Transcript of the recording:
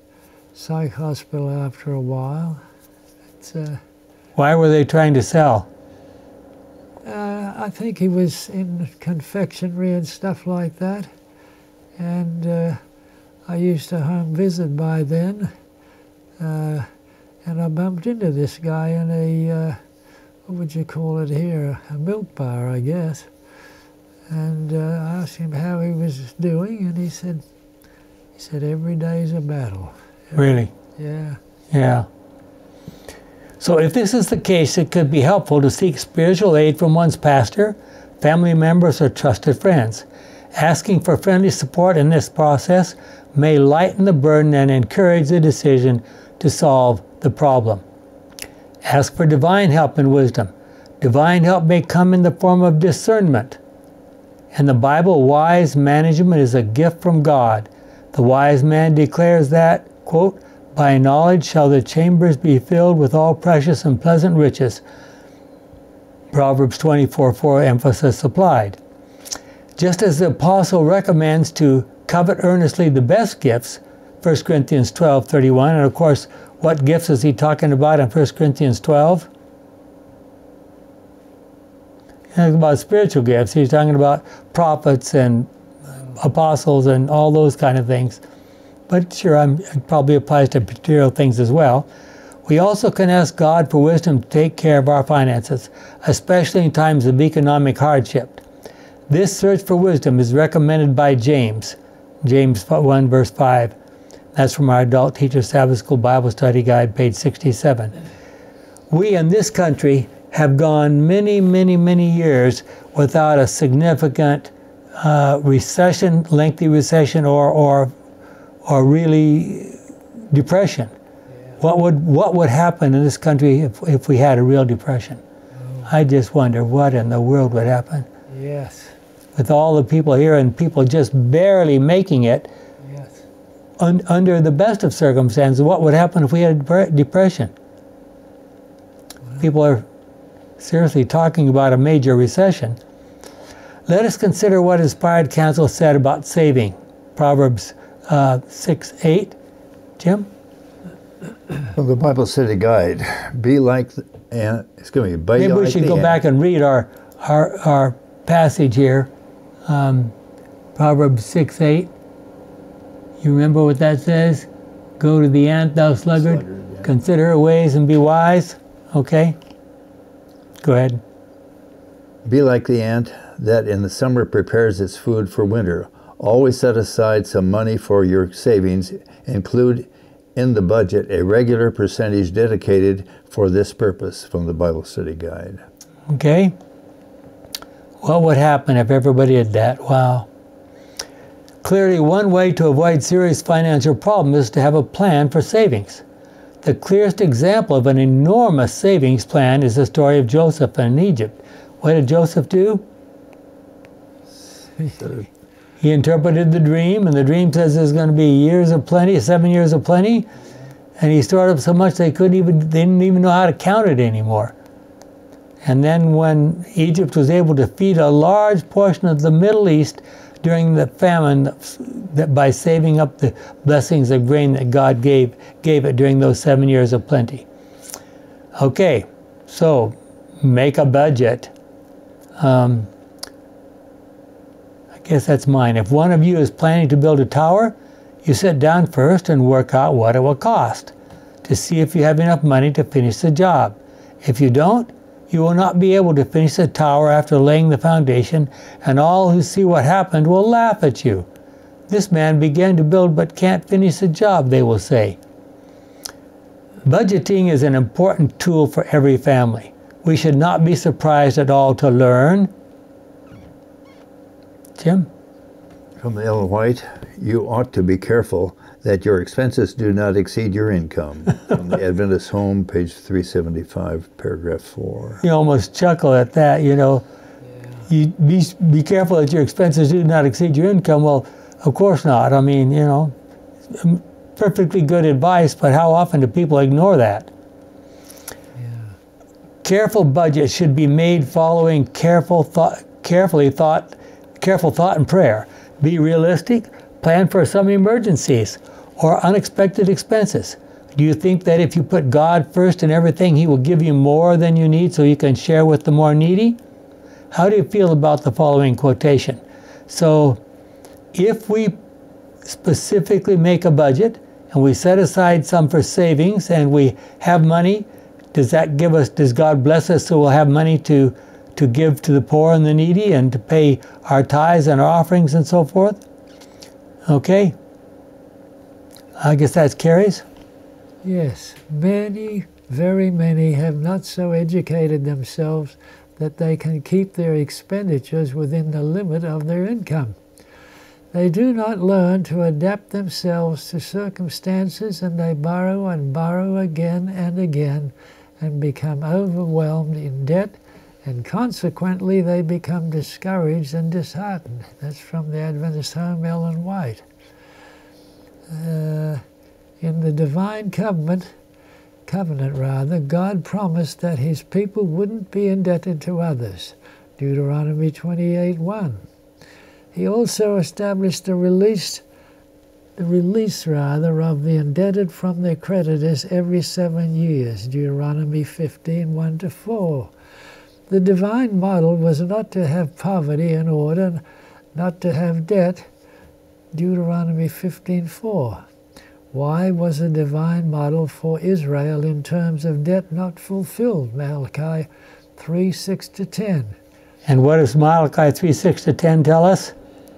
psych hospital after a while. Uh, Why were they trying to sell? Uh, I think he was in confectionery and stuff like that. And uh, I used to home visit by then. Uh, and I bumped into this guy in a, uh, what would you call it here, a milk bar, I guess. And uh, I asked him how he was doing, and he said, he said, every day's a battle. Really? Yeah. Yeah. So if this is the case, it could be helpful to seek spiritual aid from one's pastor, family members, or trusted friends. Asking for friendly support in this process may lighten the burden and encourage the decision to solve the problem. Ask for divine help and wisdom. Divine help may come in the form of discernment. In the Bible, wise management is a gift from God. The wise man declares that, quote, by knowledge shall the chambers be filled with all precious and pleasant riches. Proverbs 24 4 emphasis applied. Just as the apostle recommends to covet earnestly the best gifts, 1 Corinthians 12 31, and of course, What gifts is he talking about in 1 Corinthians 12? He's talking about spiritual gifts. He's talking about prophets and apostles and all those kind of things. But sure, I'm, it probably applies to material things as well. We also can ask God for wisdom to take care of our finances, especially in times of economic hardship. This search for wisdom is recommended by James, James 1, verse 5. That's from our Adult Teacher Sabbath School Bible Study Guide, page 67. We in this country have gone many, many, many years without a significant uh, recession, lengthy recession, or, or, or really depression. What would what would happen in this country if, if we had a real depression? Oh. I just wonder what in the world would happen. Yes. With all the people here and people just barely making it. Yes. Un, under the best of circumstances, what would happen if we had a depression? People are seriously talking about a major recession. Let us consider what inspired counsel said about saving. Proverbs uh, 6 8. Jim? Well, the Bible Study Guide, be like, the and excuse me, maybe we should go ant. back and read our our, our passage here, um, Proverbs six eight. You remember what that says? Go to the ant, thou sluggard. sluggard yeah. Consider her ways and be wise. Okay. Go ahead. Be like the ant that in the summer prepares its food for winter. Always set aside some money for your savings. Include in the budget a regular percentage dedicated for this purpose from the Bible Study Guide. Okay. What would happen if everybody did that? Wow. Clearly, one way to avoid serious financial problems is to have a plan for savings. The clearest example of an enormous savings plan is the story of Joseph in Egypt. What did Joseph do? He interpreted the dream, and the dream says there's going to be years of plenty, seven years of plenty, and he stored up so much they couldn't even they didn't even know how to count it anymore. And then when Egypt was able to feed a large portion of the Middle East during the famine that by saving up the blessings of grain that God gave gave it during those seven years of plenty. Okay, so make a budget. Um, guess that's mine. If one of you is planning to build a tower, you sit down first and work out what it will cost to see if you have enough money to finish the job. If you don't, you will not be able to finish the tower after laying the foundation, and all who see what happened will laugh at you. This man began to build but can't finish the job, they will say. Budgeting is an important tool for every family. We should not be surprised at all to learn Jim? From the Ellen White, you ought to be careful that your expenses do not exceed your income. From the Adventist Home, page 375, paragraph 4. You almost chuckle at that, you know. Yeah. You be, be careful that your expenses do not exceed your income. Well, of course not. I mean, you know, um, perfectly good advice, but how often do people ignore that? Yeah. Careful budget should be made following careful thought, carefully thought careful thought and prayer. Be realistic, plan for some emergencies or unexpected expenses. Do you think that if you put God first in everything, He will give you more than you need so you can share with the more needy? How do you feel about the following quotation? So, if we specifically make a budget and we set aside some for savings and we have money, does that give us, does God bless us so we'll have money to to give to the poor and the needy and to pay our tithes and our offerings and so forth. Okay? I guess that's Carrie's. Yes. Many, very many, have not so educated themselves that they can keep their expenditures within the limit of their income. They do not learn to adapt themselves to circumstances and they borrow and borrow again and again and become overwhelmed in debt and consequently they become discouraged and disheartened. That's from the Adventist Home, Ellen White. Uh, in the divine covenant, covenant rather, God promised that his people wouldn't be indebted to others. Deuteronomy 28:1. He also established the release the release rather of the indebted from their creditors every seven years, Deuteronomy 15, 1 to 4. The divine model was not to have poverty in order, not to have debt, Deuteronomy 15.4. Why was the divine model for Israel in terms of debt not fulfilled? Malachi 3, 6 to 10. And what does Malachi 3, 6 to 10 tell us?